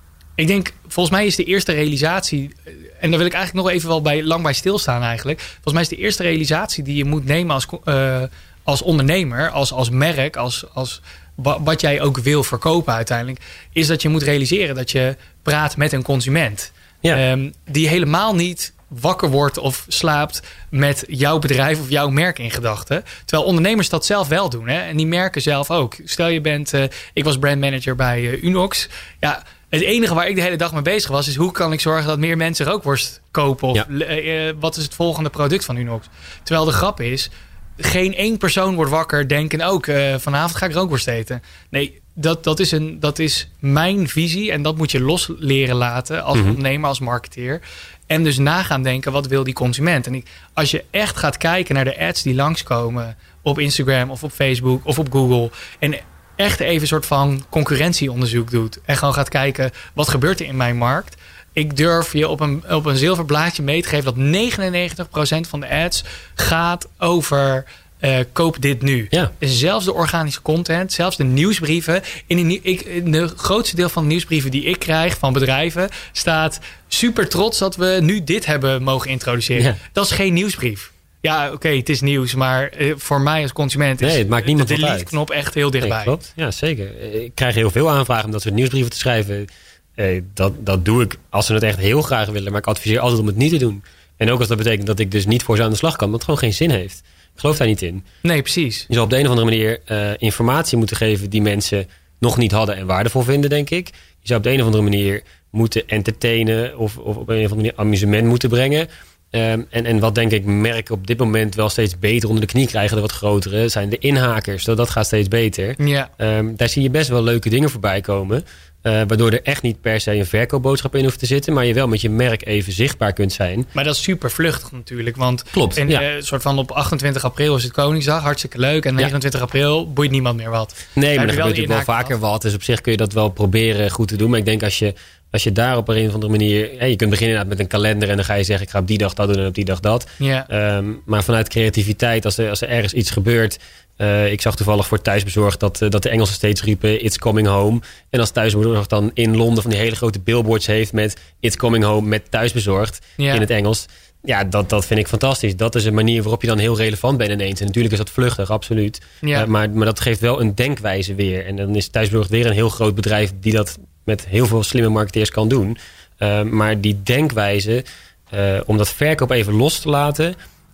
ik denk, volgens mij is de eerste realisatie, eh, en daar wil ik eigenlijk nog even wel bij, lang bij stilstaan eigenlijk. Volgens mij is de eerste realisatie die je moet nemen als, eh, als ondernemer, als, als merk, als, als wa- wat jij ook wil verkopen uiteindelijk, is dat je moet realiseren dat je praat met een consument. Ja. Ehm, die helemaal niet wakker wordt of slaapt met jouw bedrijf of jouw merk in gedachten. Terwijl ondernemers dat zelf wel doen. Hè? En die merken zelf ook. Stel je bent, eh, ik was brandmanager bij Unox. Ja, het enige waar ik de hele dag mee bezig was, is hoe kan ik zorgen dat meer mensen rookworst kopen? Of Ja. eh, eh, wat is het volgende product van Unox? Terwijl de grap is, geen één persoon wordt wakker denken ook eh, vanavond ga ik rookworst eten. Nee, dat, dat, is een, dat is mijn visie en dat moet je los leren laten als Mhm. ondernemer, als marketeer. En dus na gaan denken, wat wil die consument? En ik, als je echt gaat kijken naar de ads die langskomen op Instagram of op Facebook of op Google. En echt even een soort van concurrentieonderzoek doet. En gewoon gaat kijken, wat gebeurt er in mijn markt? Ik durf je op een, op een zilver blaadje mee te geven dat 99% van de ads gaat over eh, koop dit nu. Ja. Zelfs de organische content, zelfs de nieuwsbrieven. In, de ik, in de grootste deel van de nieuwsbrieven die ik krijg van bedrijven staat super trots dat we nu dit hebben mogen introduceren. Ja. Dat is geen nieuwsbrief. Ja, oké, het is nieuws, maar eh, voor mij als consument is Nee, het maakt niemand de delete-knop echt heel dichtbij. Nee, klopt. Ja, zeker. Ik krijg heel veel aanvragen om dat soort nieuwsbrieven te schrijven. Eh, dat, dat doe ik als ze het echt heel graag willen. Maar ik adviseer altijd om het niet te doen. En ook als dat betekent dat ik dus niet voor ze aan de slag kan. Want het gewoon geen zin heeft. Ik geloof daar niet in. Nee, precies. Je zal op de een of andere manier eh, informatie moeten geven die mensen nog niet hadden en waardevol vinden, denk ik. Je zou op de een of andere manier moeten entertainen of, of op een of andere manier amusement moeten brengen. Ehm, en, en wat denk ik merken op dit moment wel steeds beter onder de knie krijgen, de wat grotere, zijn de inhakers. Dat, dat gaat steeds beter. Ja. Ehm, daar zie je best wel leuke dingen voorbij komen. Uh, waardoor er echt niet per se een verkoopboodschap in hoeft te zitten. Maar je wel met je merk even zichtbaar kunt zijn. Maar dat is super vluchtig natuurlijk. Want Klopt, ja. uh, soort van op 28 april is het Koningsdag. Hartstikke leuk. En 29 april boeit niemand meer wat. Nee, maar er gebeurt natuurlijk wel vaker wat. Dus op zich kun je dat wel proberen goed te doen. Maar ik denk als je, als je daar op een of andere manier... Ja, je kunt beginnen met een kalender en dan ga je zeggen... ik ga op die dag dat doen en op die dag dat. Ja. Um, maar vanuit creativiteit, als er, als er ergens iets gebeurt... Uh, ik zag toevallig voor thuisbezorgd dat, uh, dat de Engelsen steeds riepen It's coming home. En als thuisbezorgd dan in Londen van die hele grote billboards heeft met It's coming home met thuisbezorgd in het Engels. Ja, dat, dat vind ik fantastisch. Dat is een manier waarop je dan heel relevant bent ineens. En natuurlijk is dat vluchtig, absoluut. Ja. Uh, maar, maar dat geeft wel een denkwijze weer. En dan is thuisbezorgd weer een heel groot bedrijf die dat met heel veel slimme marketeers kan doen. Uh, maar die denkwijze, uh, om dat verkoop even los te laten